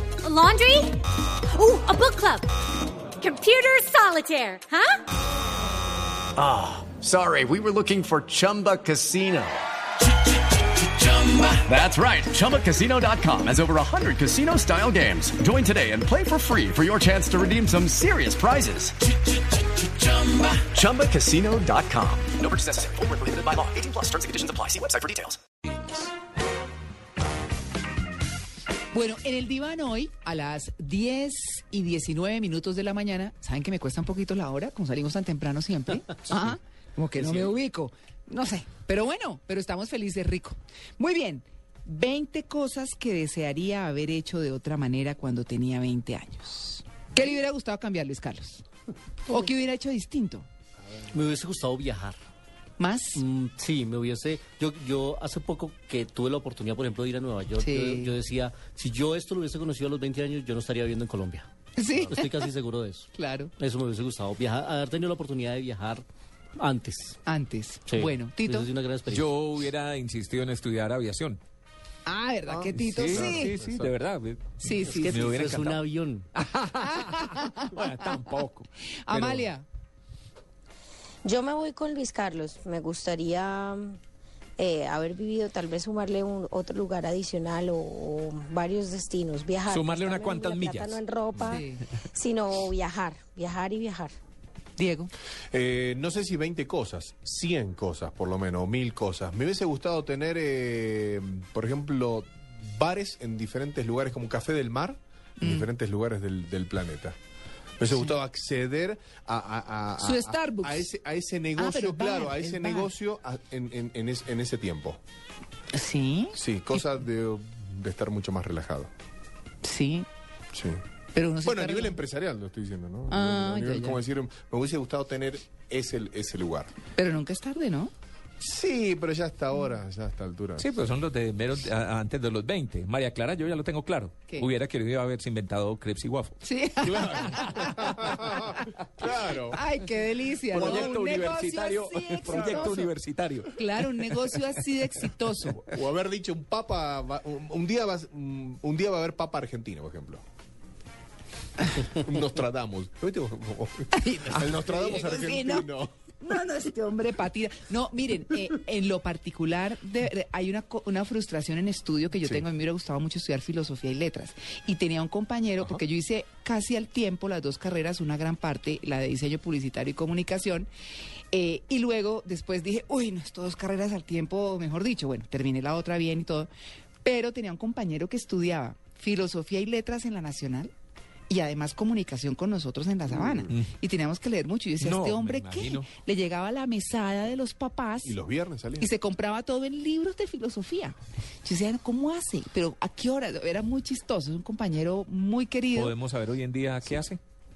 A laundry? Ooh, a book club. Computer solitaire, huh? Sorry, we were looking for Chumba Casino. That's right. ChumbaCasino.com has over 100 casino style games. Join today and play for free for your chance to redeem some serious prizes. ChumbaCasino.com. No purchase necessary. Void where prohibited by law. 18 plus terms and conditions apply. See website for details. Bueno, en el diván hoy, a las 10 y 19 minutos de la mañana, ¿saben que me cuesta un poquito la hora? Como salimos tan temprano siempre. Ajá, como que no me ubico. No sé, pero bueno, pero estamos felices, rico. Muy bien, 20 cosas que desearía haber hecho de otra manera cuando tenía 20 años. ¿Qué le hubiera gustado cambiar, Luis Carlos? ¿O qué hubiera hecho distinto? Me hubiese gustado viajar. ¿Más? Mm, sí, me hubiese. Yo, yo hace poco que tuve la oportunidad, por ejemplo, de ir a Nueva York, Sí. yo, yo decía, si yo esto lo hubiese conocido a los 20 años, yo no estaría viviendo en Colombia. Sí, Estoy casi seguro de eso. claro, Eso me hubiese gustado, viajar, haber tenido la oportunidad de viajar antes. antes. Sí. Bueno, Tito. Eso es una gran experiencia. Yo hubiera insistido en estudiar aviación. Ah, ¿verdad que Tito? Sí, Sí, sí, sí, de verdad. pues, Me- sí, sí. Que sí. Me hubiera es un encantado. avión. Ah, Bueno, tampoco. Pero- Amalia. Yo me voy con Luis Carlos. Me gustaría eh, haber vivido, tal vez sumarle un otro lugar adicional o, o varios destinos, viajar. Sumarle unas Gastarme cuantas la plata millas. No en ropa, Sí. sino viajar, viajar y viajar. Diego. Eh, no sé si 20 cosas, 100 cosas por lo menos, o 1000 cosas. Me hubiese gustado tener, eh, por ejemplo, bares en diferentes lugares, como Café del Mar, Mm. en diferentes lugares del, del planeta. Me hubiese gustado acceder a, a- a- a- Su a- Starbucks. a ese, a ese Ah, pero negocio, el bar, claro, a el ese bar. negocio a- en, en- en es- en ese tiempo. Sí, Sí, cosa de, de estar mucho más relajado. sí. Sí. Pero uno se Bueno, a está nivel relajando. em- empresarial lo estoy diciendo, ¿no? Ah, A nivel- ya, ya. como decir, me hubiese gustado tener ese, ese lugar. Pero nunca es tarde, ¿no? Sí, pero ya hasta ahora, ya a esta altura. Sí, pero son los de meros a- antes de los 20. María Clara, yo ya lo tengo claro. ¿Qué? Hubiera querido haberse inventado crepes y waffles. Sí. claro. Ay, qué delicia. ¿no? Proyecto Un negocio universitario. así exitoso. Proyecto universitario. Claro, un negocio así de exitoso. O haber dicho un papa, va- un, un día vas- mm, un, un día va a haber papa argentino, por ejemplo. Nostradamus. ¿Viste? El Nostradamus Sí, no. argentino. No, no, este hombre patida. No, miren, eh, en lo particular de- de- hay una, co- una frustración en estudio que yo Sí. tengo. A mí me hubiera gustado mucho estudiar filosofía y letras. Y tenía un compañero, porque yo hice casi al tiempo las dos carreras, una gran parte, la de diseño publicitario y comunicación. eh, y luego, después dije, uy, no, estas dos carreras al tiempo, mejor dicho, bueno, terminé la otra bien y todo. Pero tenía un compañero que estudiaba filosofía y letras en la Nacional. Y además comunicación con nosotros en la sabana. Y teníamos que leer mucho. Y yo decía, No, ¿este me hombre qué? imagino. le llegaba a la mesada de los papás Y los viernes salían. y se compraba todo en libros de filosofía. Yo decía, ¿cómo hace? Pero ¿a qué hora? Era muy chistoso, es un compañero muy querido. Podemos saber hoy en día qué hace.